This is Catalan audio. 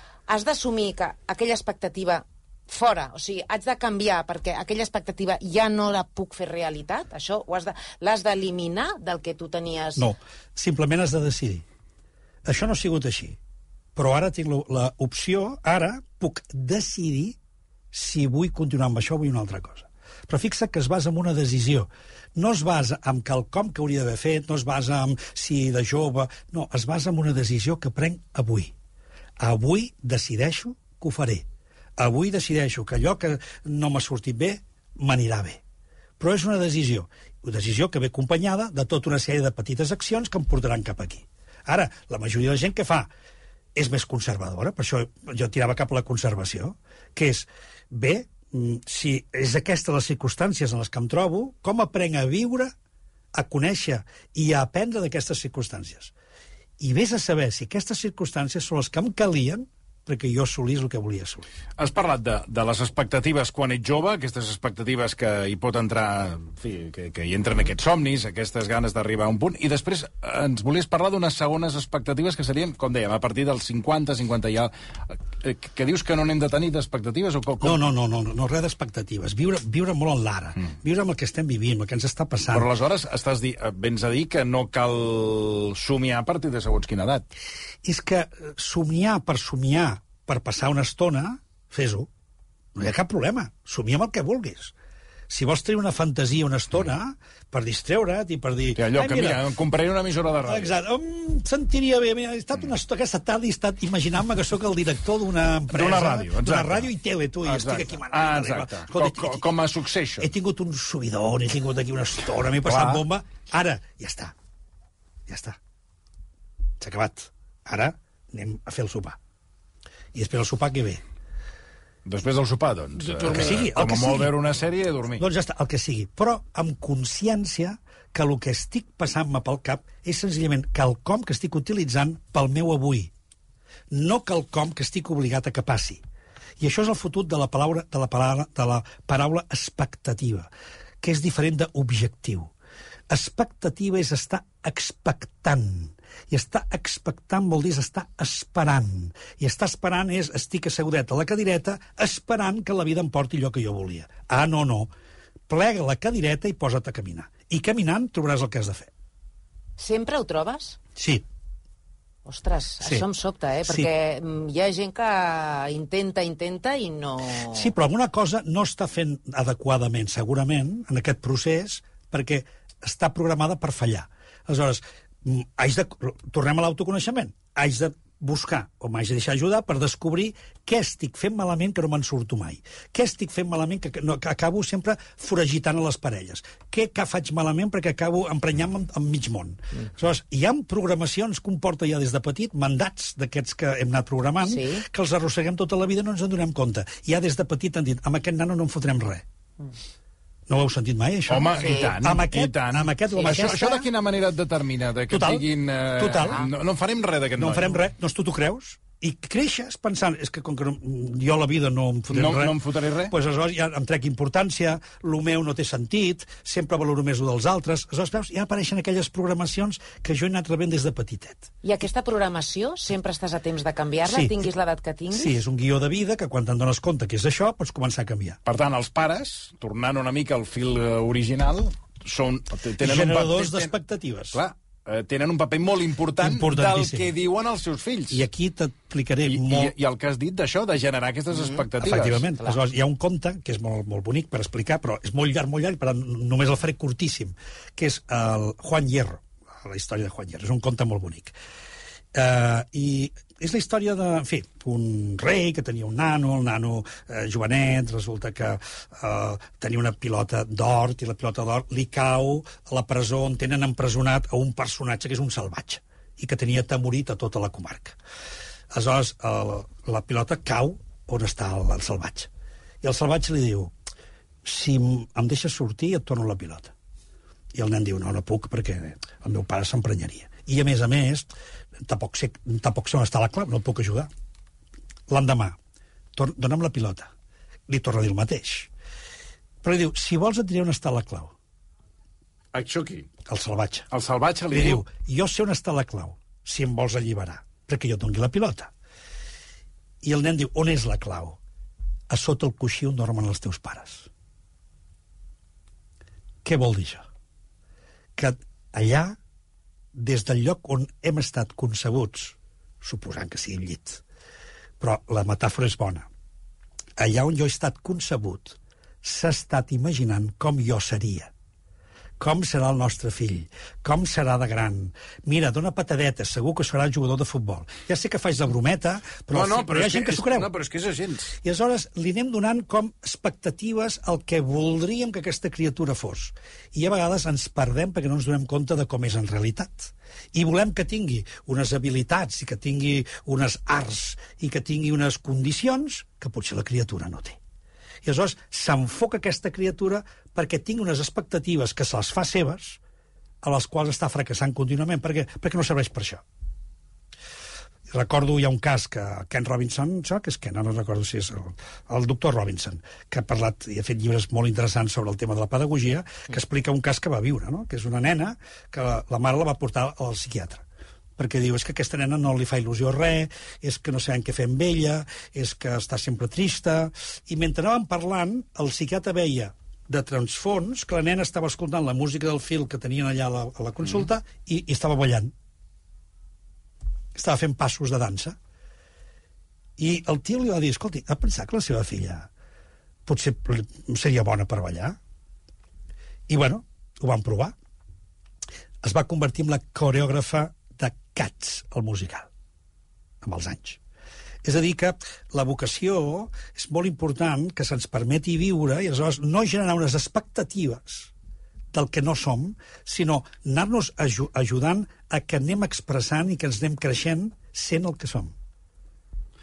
has d'assumir que aquella expectativa fora, o sigui, haig de canviar perquè aquella expectativa ja no la puc fer realitat, això ho has de, l'has d'eliminar del que tu tenies... No, simplement has de decidir. Això no ha sigut així. Però ara tinc la- l'opció, ara puc decidir si vull continuar amb això o vull una altra cosa. Però fixa't que es basa en una decisió. No es basa en quelcom que hauria d'haver fet, no es basa en si de jove... No, es basa en una decisió que prenc avui. Avui decideixo que ho faré. Avui decideixo que allò que no m'ha sortit bé m'anirà bé. Però és una decisió. Una decisió que ve acompanyada de tota una sèrie de petites accions que em portaran cap aquí. Ara, la majoria de la gent que fa és més conservadora, per això jo tirava cap a la conservació, que és, bé, si és aquesta les circumstàncies en les que em trobo, com aprenc a viure, a conèixer i a aprendre d'aquestes circumstàncies. I vés a saber si aquestes circumstàncies són les que em calien perquè jo assolís el que volia assolir. Has parlat de, de les expectatives quan ets jove, aquestes expectatives que hi pot entrar, en fi, que, que hi entren aquests somnis, aquestes ganes d'arribar a un punt, i després ens volies parlar d'unes segones expectatives que serien, com dèiem, a partir dels 50, 50 ja... Que dius que no n'hem de tenir d'expectatives? O com. No, no, no, no, no, res d'expectatives. Viure, viure molt en l'ara. Mm. Viure amb el que estem vivint, el que ens està passant. Però aleshores estàs di... vens a dir que no cal somiar a partir de segons quina edat. És que eh, somiar per somiar, per passar una estona, fes-ho. No hi ha cap problema. Somia amb el que vulguis. Si vols tenir una fantasia una estona, per distreure't i per dir... Que allò "Ai, que, mira, em compraré una emissora de ràdio. Exacte. Em sentiria bé. Mira, he estat una estona, aquesta tarda he estat imaginant-me que sóc el director d'una empresa... D'una ràdio, exacte. D'una ràdio i tele, tu, i Exacte. estic aquí manant. Ah, exacte. Escolta, Com- com- com a Succession. He tingut un subidon, he tingut aquí una estona, m'he passat Clar. bomba. Ara, ja està. Ja està. S'ha acabat. Ara anem a fer el sopar. I després el sopar què ve? Després del sopar, doncs, El que sigui, el com que a molt sigui. veure una sèrie i dormir. Doncs ja està, el que sigui. Però amb consciència que el que estic passant-me pel cap és senzillament quelcom que estic utilitzant pel meu avui, no quelcom que estic obligat a que passi. I això és el fotut de la paraula, de la paraula, de la paraula expectativa, que és diferent d'objectiu. Expectativa és estar expectant. I estar expectant vol dir estar esperant. I estar esperant és estic assegudet a la cadireta esperant que la vida em porti allò que jo volia. Ah, no, no. Plega la cadireta i posa't a caminar. I caminant trobaràs el que has de fer. Sempre ho trobes? Sí, Ostres, Sí. això em sobta, eh? Sí. Perquè mm, hi ha gent que intenta, intenta i no... Sí, però alguna cosa no està fent adequadament, segurament, en aquest procés, perquè està programada per fallar. Aleshores, haig de, tornem a l'autoconeixement. Haig de buscar, o m'haig de deixar ajudar, per descobrir què estic fent malament que no me'n surto mai. Què estic fent malament que, no, que acabo sempre foragitant a les parelles. Què que faig malament perquè acabo emprenyant-me amb, amb mig món. Mm. Aleshores, hi ha programacions que un porta ja des de petit, mandats d'aquests que hem anat programant, Sí. que els arrosseguem tota la vida i no ens en donem compte. Ja des de petit han dit, amb aquest nano no en fotrem res. No ho heu sentit mai, això? Home, Sí. i tant, Amb aquest- i tant. amb aquest o amb això, això de quina manera et determina? De que Total, diguin... Eh, total. No, no en farem res d'aquest No en noi. farem res, doncs tu t'ho creus, i creixes pensant, és que com que no, jo a la vida no em fotré No- res, no em fotré res. Pues aleshores ja em trec importància, el meu no té sentit, sempre valoro més el dels altres. Aleshores, veus, ja apareixen aquelles programacions que jo he anat rebent des de petitet. I aquesta programació, sempre estàs a temps de canviar-la, Sí. tinguis l'edat que tinguis? Sí, és un guió de vida que quan te'n dones compte que és això, pots començar a canviar. Per tant, els pares, tornant una mica al fil eh, original, són, tenen Generadors un d'expectatives. Clar, tenen un paper molt important del que diuen els seus fills. I aquí t'explicaré I, i, molt... I el que has dit d'això, de generar aquestes expectatives. Efectivament. Aleshores, hi ha un conte que és molt, molt bonic per explicar, però és molt llarg, molt llarg, però només el faré curtíssim, que és el Juan Hierro, la història de Juan Hierro. És un conte molt bonic. Uh, I és la història de, en fi, un rei que tenia un nano, el nano eh, jovenet, resulta que eh, tenia una pilota d'or, i la pilota d'or li cau a la presó on tenen empresonat a un personatge que és un salvatge i que tenia temorit a tota la comarca. Aleshores, el, la pilota cau on està el, el salvatge. I el salvatge li diu, si em deixes sortir, et torno la pilota. I el nen diu, no, no puc, perquè el meu pare s'emprenyaria. I, a més a més, tampoc sé, tampoc sé on està la clau, no el puc ajudar. L'endemà, dona'm la pilota. Li torna a dir el mateix. Però li diu, si vols et diré on està la clau. Això qui? El salvatge. El salvatge li, Li diu, jo sé on està la clau, si em vols alliberar, perquè jo et doni la pilota. I el nen diu, on és la clau? A sota el coixí on dormen els teus pares. Què vol dir això? Que allà, des del lloc on hem estat concebuts, suposant que sigui el llit, però la metàfora és bona, allà on jo he estat concebut, s'ha estat imaginant com jo seria com serà el nostre fill, com serà de gran. Mira, dona patadeta, segur que serà jugador de futbol. Ja sé que faig de brometa, però, no, no, però hi ha gent que és- s'ho creu. No, però és que és agents. I aleshores li anem donant com expectatives al que voldríem que aquesta criatura fos. I a vegades ens perdem perquè no ens donem compte de com és en realitat. I volem que tingui unes habilitats i que tingui unes arts i que tingui unes condicions que potser la criatura no té. I aleshores s'enfoca aquesta criatura perquè tingui unes expectatives que se les fa seves, a les quals està fracassant contínuament, perquè, perquè no serveix per això. Recordo, hi ha un cas que Ken Robinson, això que és Ken, no recordo si és el, el doctor Robinson, que ha parlat i ha fet llibres molt interessants sobre el tema de la pedagogia, que explica un cas que va viure, no? que és una nena que la, la mare la va portar al psiquiatre perquè diu, és que aquesta nena no li fa il·lusió res, és que no sabem què fer amb ella, és que està sempre trista... I mentre anàvem parlant, el psiquiatre veia de transfons que la nena estava escoltant la música del fil que tenien allà a la, a la consulta mm. i, i estava ballant. Estava fent passos de dansa. I el tio li va dir, escolti, ha pensat que la seva filla potser seria bona per ballar? I, bueno, ho van provar. Es va convertir en la coreògrafa Cats, el musical, amb els anys. És a dir, que la vocació és molt important que se'ns permeti viure i aleshores no generar unes expectatives del que no som, sinó anar-nos aju ajudant a que anem expressant i que ens anem creixent sent el que som.